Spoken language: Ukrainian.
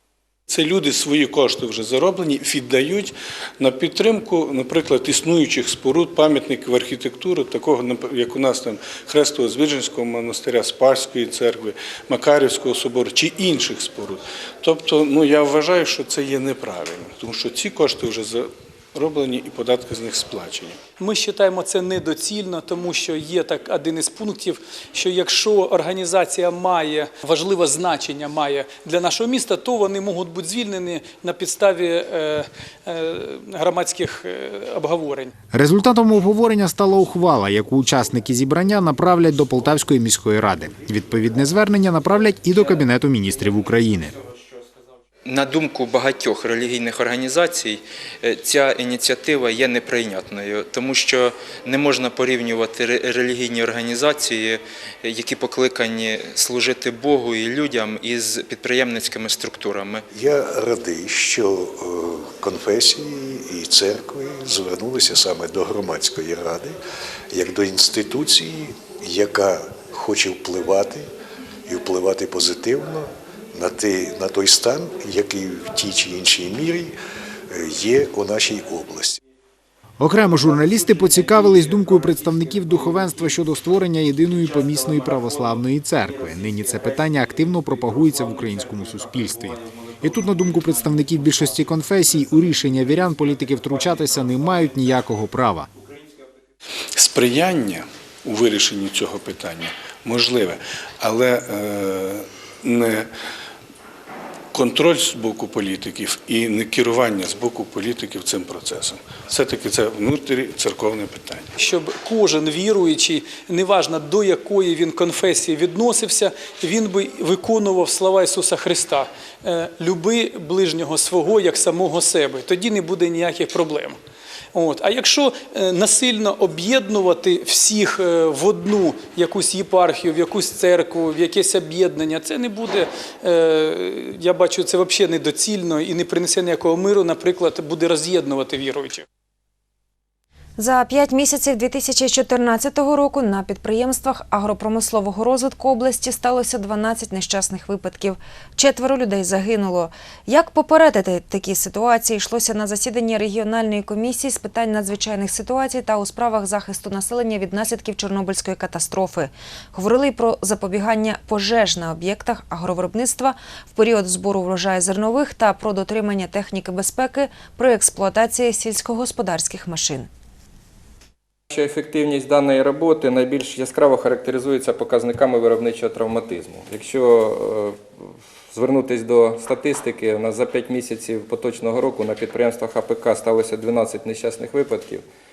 Це люди свої кошти вже зароблені, віддають на підтримку, наприклад, існуючих споруд, пам'ятників архітектури, такого як у нас там Хрестово звірженського монастиря, Спаської церкви, Макарівського собору чи інших споруд. Тобто, ну я вважаю, що це є неправильно, тому що ці кошти вже зароблені і податки з них сплачені. Ми вважаємо це недоцільно, тому що є так один із пунктів, що якщо організація має важливе значення має для нашого міста, то вони можуть бути звільнені на підставі е, е, громадських е, обговорень. Результатом обговорення стала ухвала, яку учасники зібрання направлять до Полтавської міської ради. Відповідне звернення направлять і до Кабінету міністрів України. На думку багатьох релігійних організацій, е, ця ініціатива є неприйнятною, тому що не можна порівнювати релігійні організації, е, які покликані служити Богу і людям, із підприємницькими структурами. Я радий, що е, конфесії і церкви звернулися саме до громадської ради, як до інституції, яка хоче впливати і впливати позитивно на той, на той стан, який в тій чи іншій мірі е, є у нашій області. Окремо журналісти поцікавились думкою представників духовенства щодо створення єдиної помісної православної церкви. Нині це питання активно пропагується в українському суспільстві. І тут, на думку представників більшості конфесій, у рішення вірян політики втручатися не мають ніякого права. Сприяння у вирішенні цього питання можливе, але е, не контроль з боку політиків і не керування з боку політиків цим процесом. Все-таки це внутрішньоцерковне питання. Щоб кожен віруючий, неважно до якої він конфесії відносився, він би виконував слова Ісуса Христа: Е, люби ближнього свого як самого себе. Тоді не буде ніяких проблем. От. А якщо е, насильно об'єднувати всіх е, в одну якусь єпархію, в якусь церкву, в якесь об'єднання, це не буде, е, я бачу, це взагалі недоцільно і не принесе ніякого миру, наприклад, буде роз'єднувати віруючих. За п'ять місяців 2014 року на підприємствах агропромислового розвитку області сталося 12 нещасних випадків. Четверо людей загинуло. Як попередити такі ситуації, йшлося на засіданні регіональної комісії з питань надзвичайних ситуацій та у справах захисту населення від наслідків Чорнобильської катастрофи. Говорили про запобігання пожеж на об'єктах агровиробництва в період збору врожаю зернових та про дотримання техніки безпеки при експлуатації сільськогосподарських машин. Що ефективність даної роботи найбільш яскраво характеризується показниками виробничого травматизму. Якщо е, звернутися до статистики, у нас за 5 місяців поточного року на підприємствах АПК сталося 12 нещасних випадків.